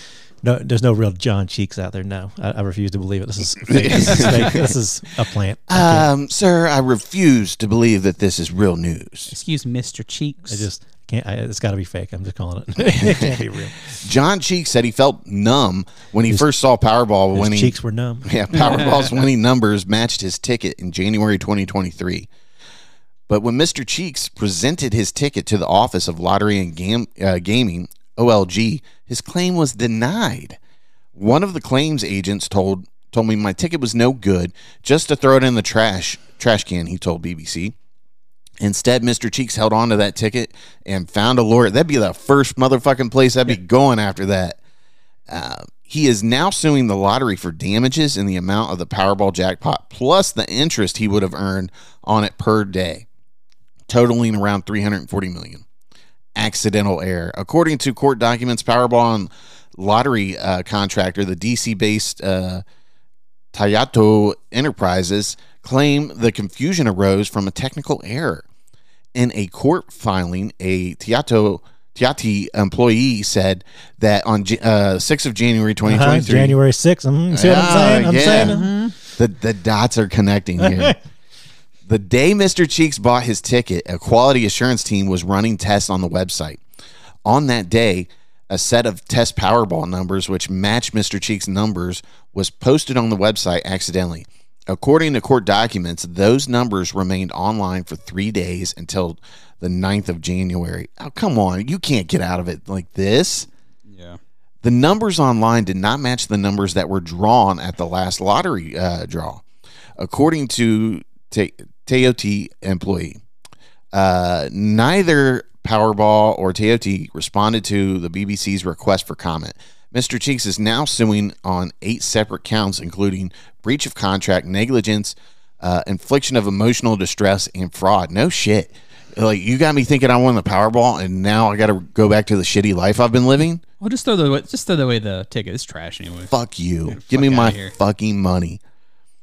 No, there's no real John Cheeks out there. No, I, I refuse to believe it. This is. Fake. this, is fake. this is a plant. Um, sir, I refuse to believe that this is real news. Excuse Mr. Cheeks. I just can't. I, it's got to be fake. I'm just calling it. it can't be real. John Cheek said he felt numb when he first saw Powerball His winning. cheeks were numb. Yeah, Powerball's winning numbers matched his ticket in January 2023. But when Mr. Cheeks presented his ticket to the Office of Lottery and Gam- uh, Gaming, OLG, his claim was denied. One of the claims agents told told me my ticket was no good, just to throw it in the trash trash can, he told BBC. Instead, Mr. Cheeks held on to that ticket and found a lawyer. That'd be the first motherfucking place I'd be going after that. Uh, he is now suing the lottery for damages in the amount of the Powerball jackpot plus the interest he would have earned on it per day, totaling around 340 million. Accidental error, according to court documents, Powerball and lottery uh, contractor, the DC-based uh, Tayato Enterprises, claim the confusion arose from a technical error. In a court filing, a Teato Tiati employee said that on J- uh, 6th of January Uh-huh, 2023, January 6th. Mm, see what I'm Ah, saying? I'm yeah. saying. the, the dots are connecting here. the day Mr. Cheeks bought his ticket, a quality assurance team was running tests on the website. On that day, a set of test Powerball numbers, which matched Mr. Cheek's numbers, was posted on the website accidentally. According to court documents, those numbers remained online for three days until the 9th of January. Oh, come on. You can't get out of it like this. yeah. The numbers online did not match the numbers that were drawn at the last lottery uh, draw, according to Te- TOT employee. Uh, neither Powerball or TOT responded to the BBC's request for comment. Mr. Cheeks is now suing on eight separate counts, including breach of contract, negligence, uh, infliction of emotional distress, and fraud. No shit. Like, you got me thinking I won the Powerball, and now I got to go back to the shitty life I've been living? Well, just throw the just throw away the ticket. It's trash anyway. fuck you. Give me outta my here. fucking money.